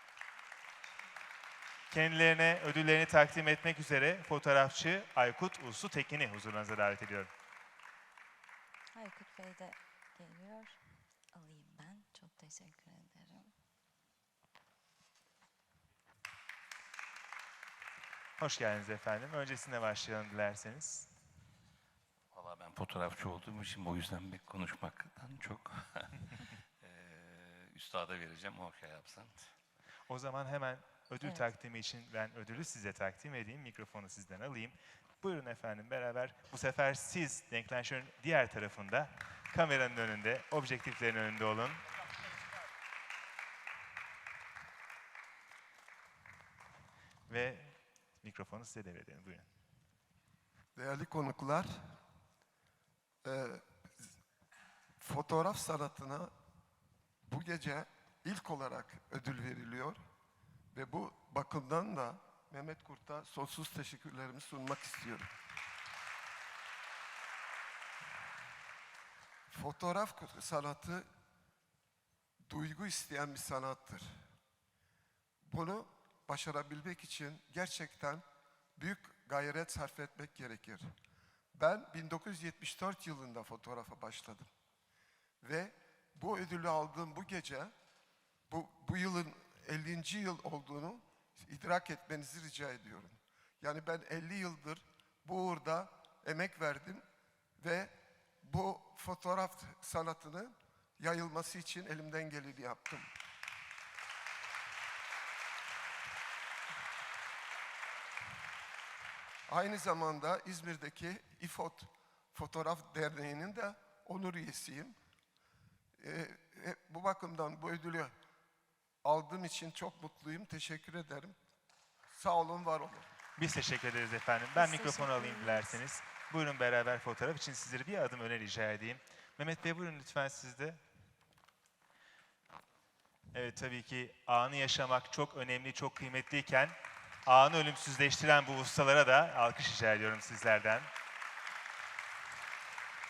Kendilerine ödüllerini takdim etmek üzere fotoğrafçı Aykut Uslu Tekin'i huzurlarınıza davet ediyorum. Aykut Bey de geliyor. Alayım ben. Çok teşekkür ederim. Hoş geldiniz efendim. Öncesine başlayalım dilerseniz. Valla ben fotoğrafçı olduğum için o yüzden pek konuşmaktan çok eee üstada vereceğim o şey yapsan. O zaman hemen ödül Evet. takdimi için ben ödülü size takdim edeyim. Mikrofonu sizden alayım. Buyurun efendim beraber. Bu sefer siz denklanşörün diğer tarafında kameranın önünde, objektiflerin önünde olun. Ve mikrofonu size devredelim. Buyurun. Değerli konuklar, e, fotoğraf sanatına bu gece ilk olarak ödül veriliyor ve bu bakımdan da Mehmet Kurt'a sonsuz teşekkürlerimi sunmak istiyorum. Fotoğraf sanatı duygu isteyen bir sanattır. Bunu başarabilmek için gerçekten büyük gayret sarf etmek gerekir. Ben 1974 yılında fotoğrafa başladım. Ve bu ödülü aldığım bu gece, bu, bu yılın 50. yıl olduğunu idrak etmenizi rica ediyorum. Yani ben 50 yıldır bu uğurda emek verdim ve bu fotoğraf sanatının yayılması için elimden geleni yaptım. Aynı zamanda İzmir'deki İFOT Fotoğraf Derneği'nin de onur üyesiyim. Ee, e, bu bakımdan bu ödülü aldığım için çok mutluyum. Teşekkür ederim. Sağ olun, var olun. Biz teşekkür ederiz efendim. Ben Biz mikrofonu alayım dilerseniz. Buyurun beraber fotoğraf için sizleri bir adım öne rica edeyim. Mehmet Bey buyurun lütfen siz de. Evet tabii ki anı yaşamak çok önemli, çok kıymetliyken anı ölümsüzleştiren bu ustalara da alkış rica ediyorum sizlerden.